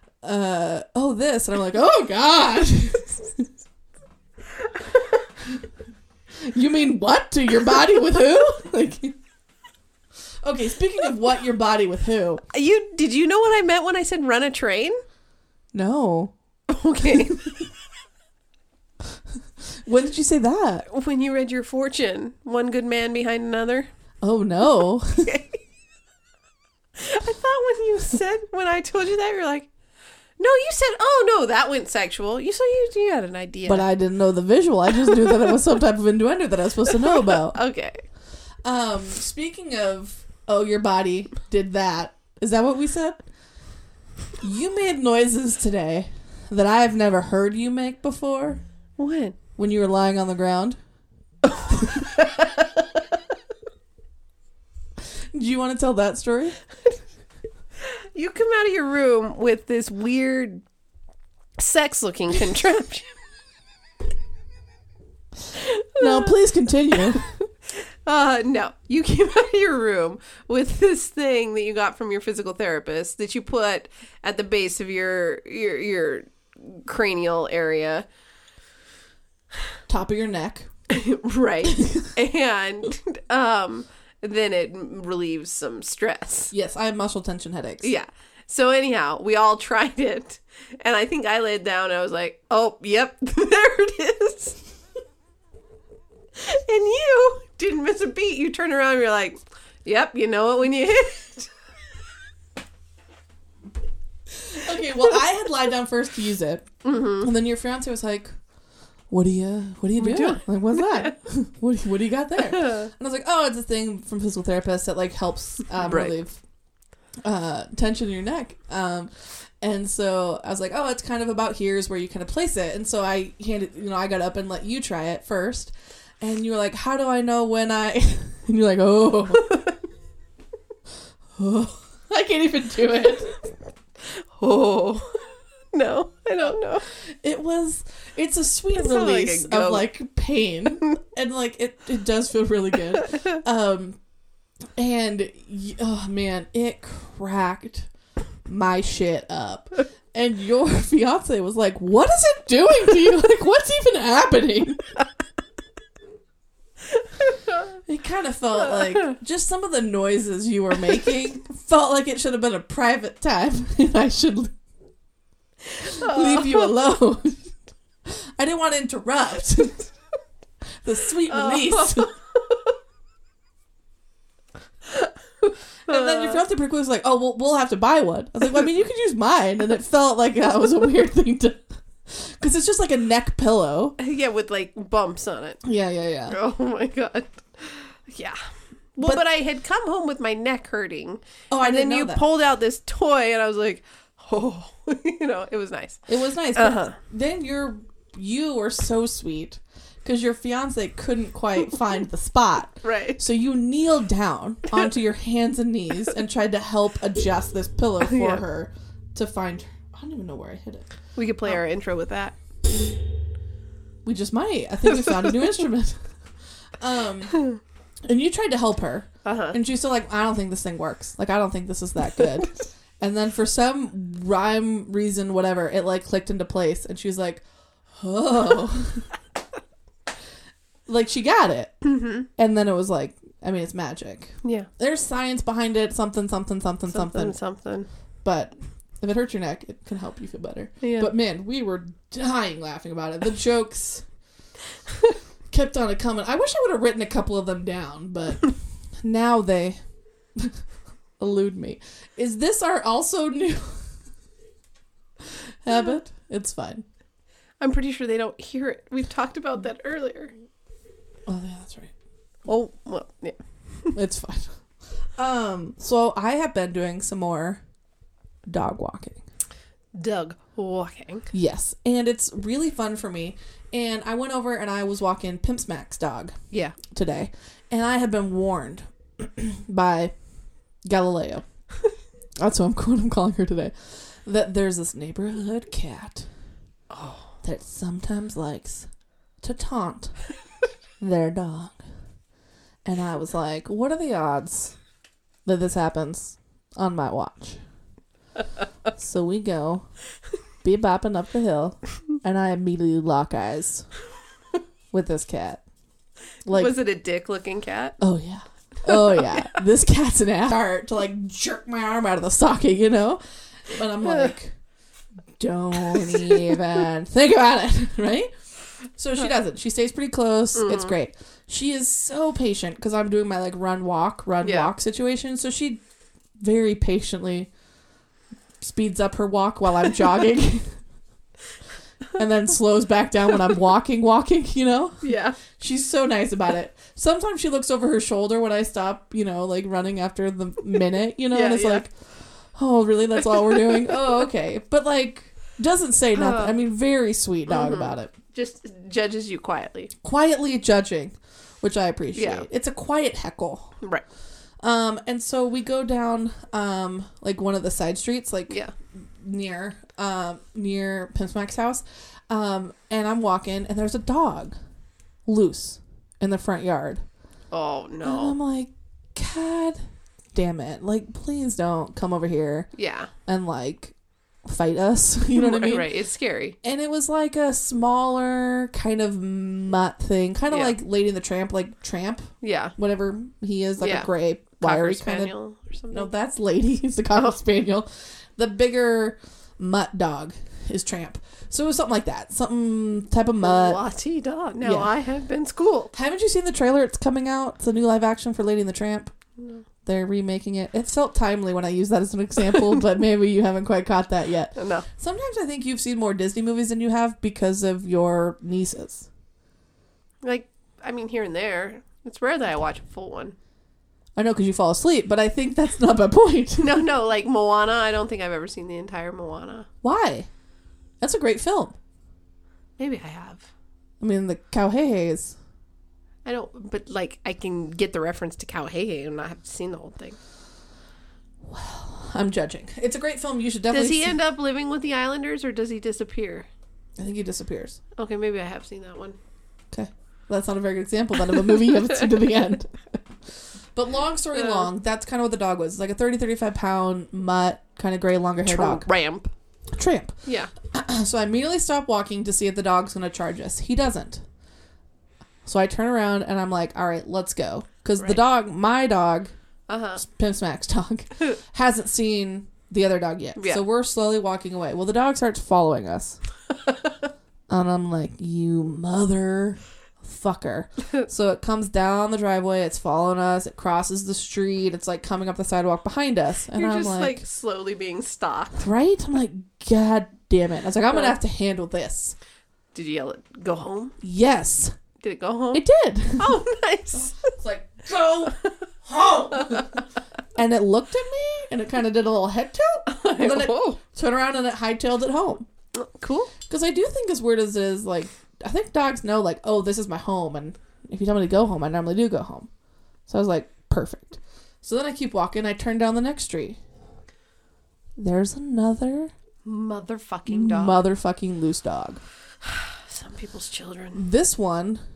uh, "Oh, this." And I'm like, "Oh god." you mean what to your body with who? Like Okay, speaking of what your body with who. You did you know what I meant when I said run a train? No. Okay. When did you say that? when you read your fortune, one good man behind another. Oh I no. thought when you said when I told you that, you're like, no, you said, oh no, that went sexual. You so you you had an idea. But I didn't know the visual. I just knew that it was some type of innuendo that I was supposed to know about. okay. Um, speaking of, oh, your body did that. Is that what we said? You made noises today that I have never heard you make before When? when you were lying on the ground. Do you want to tell that story? You come out of your room with this weird sex looking contraption. No, please continue. Uh, no. You came out of your room with this thing that you got from your physical therapist that you put at the base of your your your cranial area, Top of your neck. right? and um, then it relieves some stress. Yes, I have muscle tension headaches. Yeah. So anyhow, we all tried it, and I think I laid down. And I was like, "Oh, yep, there it is." and you didn't miss a beat. You turn around, and you're like, "Yep, you know it when you hit." it." Okay, well, I had lied down first to use it, and then your fiance was like, "What do you? What do you Mm-hmm. What do? you Like, what's that? what do you- What do you got there?" And I was like, "Oh, it's a thing from physical therapists that like helps um, Right. relieve uh, tension in your neck." Um, and so I was like, "Oh, it's kind of about here is where you kind of place it." And so I handed, you know, I got up and let you try it first, and you were like, "How do I know when I?" and you're like, "Oh." oh. I can't even do it. Oh. No, I don't know. It was. It's a sweet It's not like a release goat. of like pain, and like it, it does feel really good. Um, and y- oh man, it cracked my shit up. And your fiance was like, "What is it doing to you? Like, what's even happening?" It kind of felt like just some of the noises you were making felt like it should have been a private time, and I should leave Oh. you alone. I didn't want to interrupt the sweet release. and then you felt it pretty quick. was like, oh, we'll, we'll have to buy one. I was like, well, I mean, you could use mine. And it felt like that was a weird thing to. Because it's just like a neck pillow. Yeah, with like bumps on it. Yeah, yeah, yeah. Oh my god. Yeah. Well, but, But- I had come home with my neck hurting. Oh, I and didn't then know you that. pulled out this toy, and I was like, oh, you know, it was nice. It was nice. but Then you're you were so sweet because your fiance couldn't quite find the spot. Right. So you kneeled down onto your hands and knees and tried to help adjust this pillow for Yeah. her to find her. I don't even know where I hid it. We could play our intro with that. We just might. I think we found a new instrument. Um, and you tried to help her, Uh huh. and she's still like, I don't think this thing works. Like, I don't think this is that good. and then for some rhyme reason, whatever, it like clicked into place, and she was like, oh. like, she got it. And then it was like, I mean, it's magic. Mm-hmm. Yeah. there's science behind it something something something Something, something, something. but if it hurts your neck it can help you feel better Yeah. but man we were dying laughing about it the jokes kept on a coming i wish i would have written a couple of them down but now they elude me is this our also new habit it's fine I'm pretty sure they don't hear it. We've talked about that earlier. oh yeah that's right Oh, well, yeah. it's fine um so i have been doing some more dog walking Doug walking. Yes, and it's really fun for me. And I went over and I was walking Pimp Smack's dog Yeah. today, and I had been warned by Galileo. That's what I'm, what I'm calling her today. That there's this neighborhood cat that sometimes likes to taunt their dog. And I was like, what are the odds that this happens on my watch? so we go bebopping up the hill, and I immediately lock eyes with this cat. Like, was it a dick looking cat? Oh yeah. Oh yeah. this cat's an ass. Start to like jerk my arm out of the socket, you know? But I'm like, don't even think about it, right? So she doesn't. She stays pretty close. It's great. She is so patient because I'm doing my like run walk, run Yeah. walk situation. So she very patiently speeds up her walk while I'm jogging. and then slows back down when I'm walking, walking, you know? Yeah. She's so nice about it. Sometimes she looks over her shoulder when I stop, you know, like running after the minute, you know, Yeah, and it's yeah. like, oh, really? That's all we're doing? oh, okay. But like, doesn't say nothing. I mean, very sweet dog Mm-hmm. about it. Just judges you quietly. Quietly judging, which I appreciate. Yeah. It's a quiet heckle. Right. Um, and so we go down, um, like one of the side streets, like Yeah. near um near Pimpsmack's house. Um, and I'm walking and there's a dog loose in the front yard. Oh, And I'm no. like, God damn it. Like, please don't come over here Yeah. and like fight us. You know what I right, mean? Right. It's scary. And it was like a smaller kind of mutt thing, kind of Yeah. like Lady in the Tramp, like Tramp, Yeah. whatever he is, like Yeah. a gray Cocker wiry kind of. spaniel Oh. or something. No, that's Lady. He's the cocker spaniel. The bigger mutt dog is Tramp. So it was something like that, something type of mutt. Lottie dog. Now yeah. I have been schooled. Haven't you seen the trailer? It's coming out. It's a new live action for Lady and the Tramp. They're remaking it. It felt timely when I used that as an example, but maybe you haven't quite caught that yet. No. Sometimes I think you've seen more Disney movies than you have because of your nieces. Like, I mean, here and there. It's rare that I watch a full one. I know because you fall asleep, but I think that's not my point. No, no, like Moana. I don't think I've ever seen the entire Moana. Why? That's a great film. Maybe I have. I mean, the Cowhehe is. I don't, but like I can get the reference to Cowhage and not have seen the whole thing. I'm judging. It's a great film. You should definitely. Does he see- end up living with the Islanders or does he disappear? I think he disappears. Okay, maybe I have seen that one. Okay. That's not a very good example then of a movie you haven't seen to the end. But long story Uh. long, that's kind of what the dog was. It's like a 30, 35 pound mutt, kind of gray, longer hair dog. Ramp. Tramp. Yeah. So I immediately stop walking to see if the dog's going to charge us. He doesn't. So I turn around and I'm like, all right, let's go. Because the Right. dog, my dog, Uh huh. Pimp Smack's dog, hasn't seen the other dog yet. Yeah. So we're slowly walking away. Well, the dog starts following us. and I'm like, you mother fucker. so it comes down the driveway. It's following us. It crosses the street. It's like coming up the sidewalk behind us. And You're I'm just like, like, slowly being stalked. right? I'm like, God damn it. I was like, I'm going to Yeah. have to handle this. Did you yell it? Go home. Yes, Did it go home? it did. oh, nice. It's like, go home. and it looked at me and it kind of did a little head tilt. And then it Whoa. turned around and it hightailed it home. Cool. Because I do think, as weird as it is, like, I think dogs know, like, oh, this is my home. And if you tell me to go home, I normally do go home. So I was like, perfect. So then I keep walking. I turn down the next tree. There's another Motherfucking dog. motherfucking loose dog. Some people's children. This one